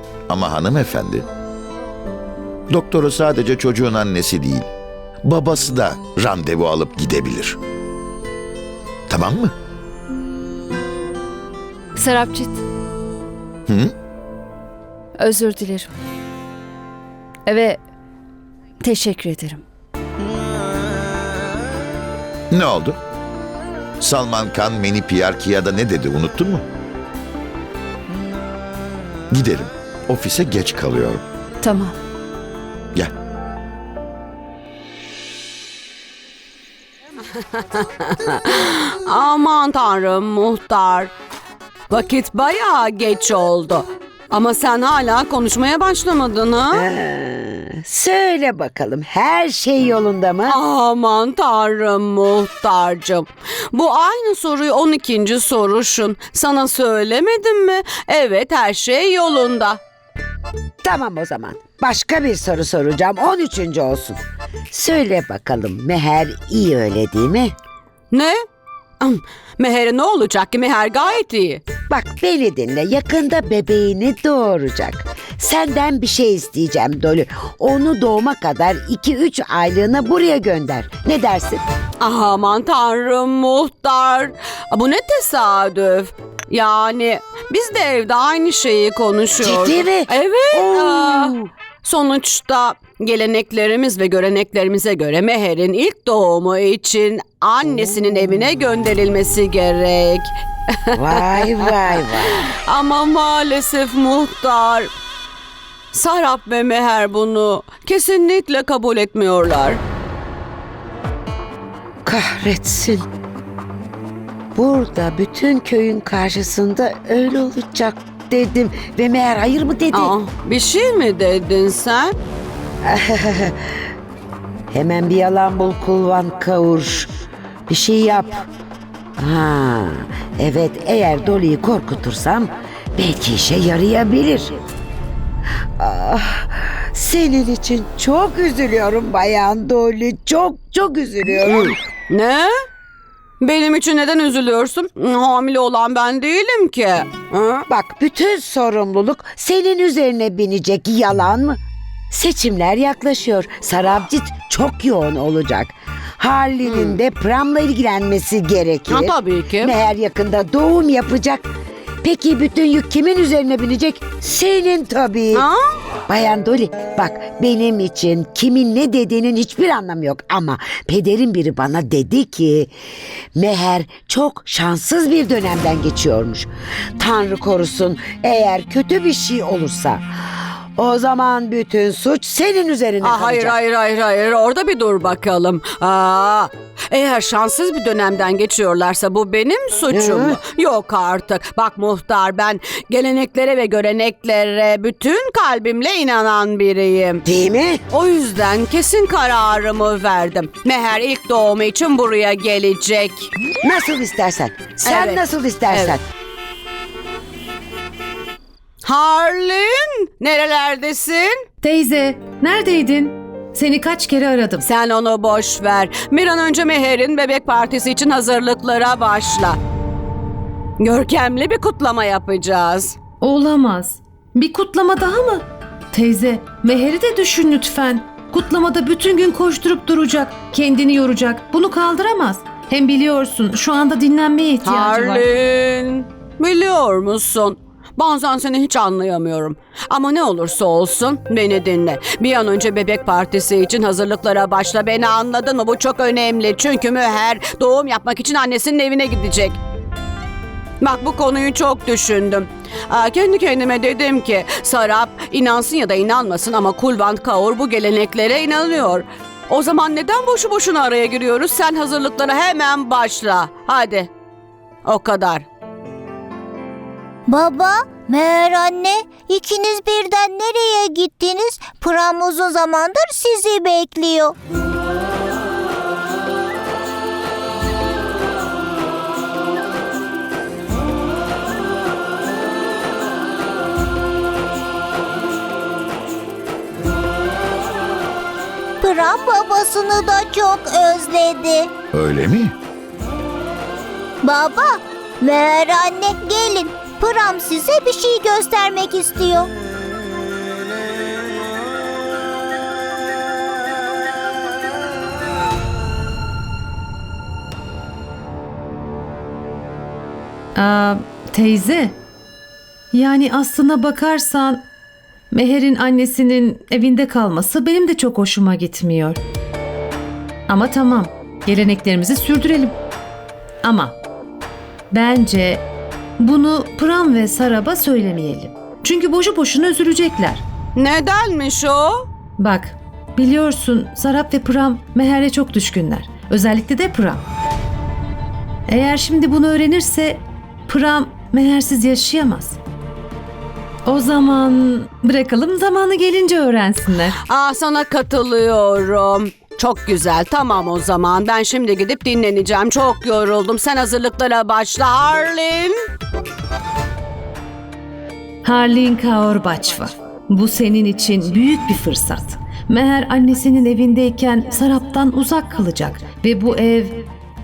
Ama hanımefendi, doktoru sadece çocuğun annesi değil, babası da randevu alıp gidebilir. Tamam mı? Sarapçit. Hı? Özür dilerim. Ve teşekkür ederim. Ne oldu? Salman Khan Meni Piyarkia'da ne dedi unuttun mu? Gidelim. Ofise geç kalıyorum. Tamam. Gel. Aman tanrım muhtar. Vakit bayağı geç oldu. Ama sen hala konuşmaya başlamadın ha? Ee, söyle bakalım her şey yolunda mı? Aman tanrım muhtarcığım. Bu aynı soruyu 12. soruşun. Sana söylemedim mi? Evet her şey yolunda. Tamam o zaman. Başka bir soru soracağım. 13. olsun. Söyle bakalım Meher iyi öyle değil mi? Ne? Meher'e ne olacak ki? Meher gayet iyi. Bak beni dinle. Yakında bebeğini doğuracak. Senden bir şey isteyeceğim Dolly. Onu doğuma kadar 2-3 aylığına buraya gönder. Ne dersin? Aman tanrım muhtar. Bu ne tesadüf. Yani biz de evde aynı şeyi konuşuyoruz. Ciddi mi? Evet. Oo. aa. Sonuçta geleneklerimiz ve göreneklerimize göre Meher'in ilk doğumu için annesinin evine gönderilmesi gerek. Vay vay vay. Ama maalesef muhtar Sarap ve Meher bunu kesinlikle kabul etmiyorlar. Kahretsin. Burada bütün köyün karşısında öyle olacak dedim. Ve meğer hayır mı dedi. Aa, bir şey mi dedin sen? Hemen bir yalan bul kulvan kavur. Bir şey yap. Ha, evet eğer Dolly'yi korkutursam belki işe yarayabilir. Ah, senin için çok üzülüyorum bayan Dolly. Çok çok üzülüyorum. Ne? Benim için neden üzülüyorsun? Hamile olan ben değilim ki. Hı? Bak bütün sorumluluk senin üzerine binecek yalan mı? Seçimler yaklaşıyor. Sarabcit çok yoğun olacak. Harley'nin de Pram'la ilgilenmesi gerekir. Ha, tabii ki. Meğer yakında doğum yapacak. Peki bütün yük kimin üzerine binecek? Senin tabii. Ha? Bayan Dolly bak benim için kimin ne dediğinin hiçbir anlamı yok ama pederin biri bana dedi ki Meher çok şanssız bir dönemden geçiyormuş. Tanrı korusun eğer kötü bir şey olursa o zaman bütün suç senin üzerine Aa, hayır kalacak. hayır hayır hayır orada bir dur bakalım. Aa, eğer şanssız bir dönemden geçiyorlarsa bu benim suçum mu? Yok artık. Bak muhtar ben geleneklere ve göreneklere bütün kalbimle inanan biriyim. Değil mi? O yüzden kesin kararımı verdim. Meher ilk doğumu için buraya gelecek. Nasıl istersen. Sen Evet. nasıl istersen. Evet. Harlin nerelerdesin? Teyze, neredeydin? Seni kaç kere aradım. Sen onu boş ver. Bir an önce Meher'in bebek partisi için hazırlıklara başla. Görkemli bir kutlama yapacağız. Olamaz. Bir kutlama daha mı? Teyze, Meher'i de düşün lütfen. Kutlamada bütün gün koşturup duracak, kendini yoracak. Bunu kaldıramaz. Hem biliyorsun şu anda dinlenmeye ihtiyacı var. Harlin, biliyor musun? Bazen seni hiç anlayamıyorum. Ama ne olursa olsun beni dinle. Bir an önce bebek partisi için hazırlıklara başla. Beni anladın mı? Bu çok önemli. Çünkü Müher doğum yapmak için annesinin evine gidecek. Bak bu konuyu çok düşündüm. Aa, kendi kendime dedim ki Sarap inansın ya da inanmasın ama Kulvant Kaur bu geleneklere inanıyor. O zaman neden boşu boşuna araya giriyoruz? Sen hazırlıklara hemen başla. Hadi. O kadar. Baba, Meğer anne, ikiniz birden nereye gittiniz? Pram uzun zamandır sizi bekliyor. Pram babasını da çok özledi. Öyle mi? Baba, Meğer anne gelin. Pram size bir şey göstermek istiyor. Aa, teyze, yani aslına bakarsan Meher'in annesinin evinde kalması benim de çok hoşuma gitmiyor. Ama tamam, geleneklerimizi sürdürelim. Ama bence bunu Pram ve Sarab'a söylemeyelim. Çünkü boşu boşuna üzülecekler. Nedenmiş o? Bak, biliyorsun Sarap ve Pram Meher'e çok düşkünler. Özellikle de Pram. Eğer şimdi bunu öğrenirse Pram Meher'siz yaşayamaz. O zaman bırakalım zamanı gelince öğrensinler. Aa sana katılıyorum. Çok güzel. Tamam o zaman. Ben şimdi gidip dinleneceğim. Çok yoruldum. Sen hazırlıklara başla Harlin. Harlin Kaur Baçva. Bu senin için büyük bir fırsat. Meher annesinin evindeyken Sarap'tan uzak kalacak ve bu ev